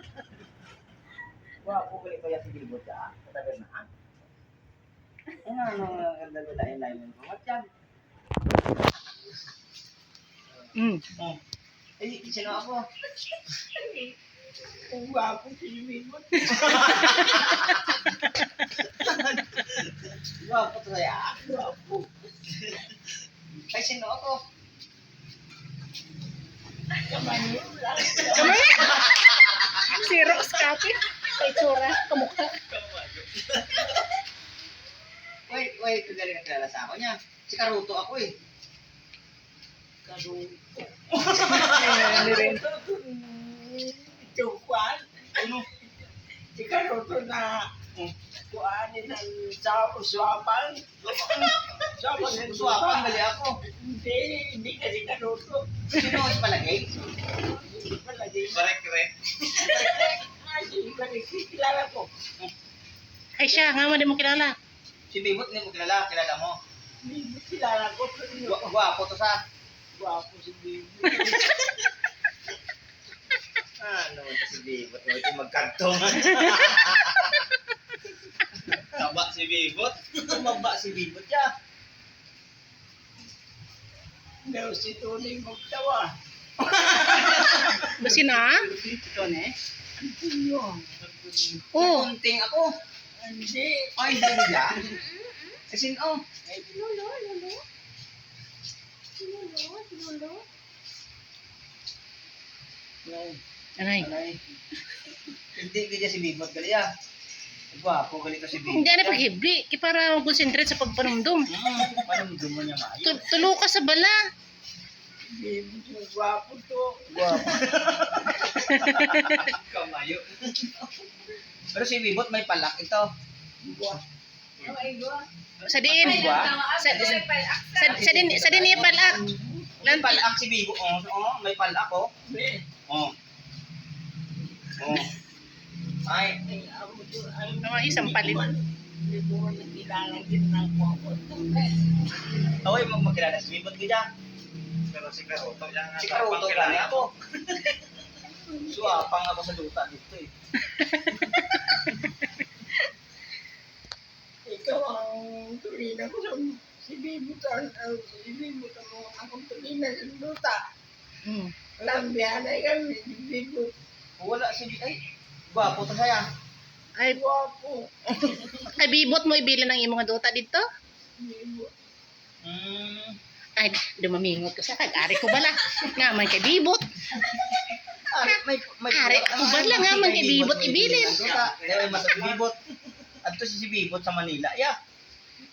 Wa ko gali pa ya si Bilbo sa katagal na. Ano ano ang ganda lain lain mo mga tiyan. Mm. Oh. Eh, sino ako? Kung gwapo si Mimot. Gwapo to ya. Gwapo. Ay, sino ako? Kamanyo lang. Xerox copy. Kay tsura, kamukha. Wait, wait, kagaling na kilala sa ako niya. Si Karuto ako eh. Karuto. Ni rin. Tukwan. Ano? Si Karuto na kuhanin ng sa uswapan. Uswapan ng Suwapan, mali ako. Hindi, hindi kasi Karuto. Sino si Palagay? Palagi. Barek-rek. Ay, hindi ko rin kilala ko. Ay siya, nga mo di mo kilala. Si Bibot, hindi mo kilala. Kilala mo. Hindi kilala ko. Gwa- Gwapo to sa... Gwapo si Bibi. Ah, ano to si Bibot? Huwag yung magkantongan. Taba si Bibot. Tumaba si Bibot ya. Daw si Tony magtawa. Basi na? Ito ne? Yun. Oh. Kunting ako. Hindi. Ay, hindi yan. Kasi oh. Lolo, lolo. Si lolo. Anay. Alay. Hindi kaya si Bibot gali ah. Gwapo gali to si Bibot. Hindi na paghibli. Kaya para mag-concentrate sa pagpanumdum. Hmm, panumdum mo niya maayo. Tu- Tulo ka sa bala. Bibi, gwapo to. Gwapo. Kamayo. Pero si Bibot may palak ito. Gwapo. Sa ka. Sa- May palak Sa, sa din sa din niya palak. May palak si Bibot. Oh, oh, may palak oh. Oh. Oh. Ay, ay. Ay, Mga isang palit. Hindi ko man kilala din ng gwapo to. away mo magkilala si Bibot gaya. Pero si Karoto lang Si Karuto lang ako. Suwapang ako sa duta dito eh. Ikaw ang tulina ko sa to. ang- to mo akong tulina sa luta. Hmm. Lambihan ay kami si Bibi. Wala si ay. Gwapo to saya. Ay, Gwapo. ay bibot mo ibili ng imong duta dito? Bibi. Hmm. Ay, dumamingot ko sa kag-ari ko bala. Nga man kay bibot. Ari, may, may, Ari, ako ba lang nga, man kay Bibot ibilin. Kaya may masak si Bibot. At to si si Bibot sa Manila. Yeah.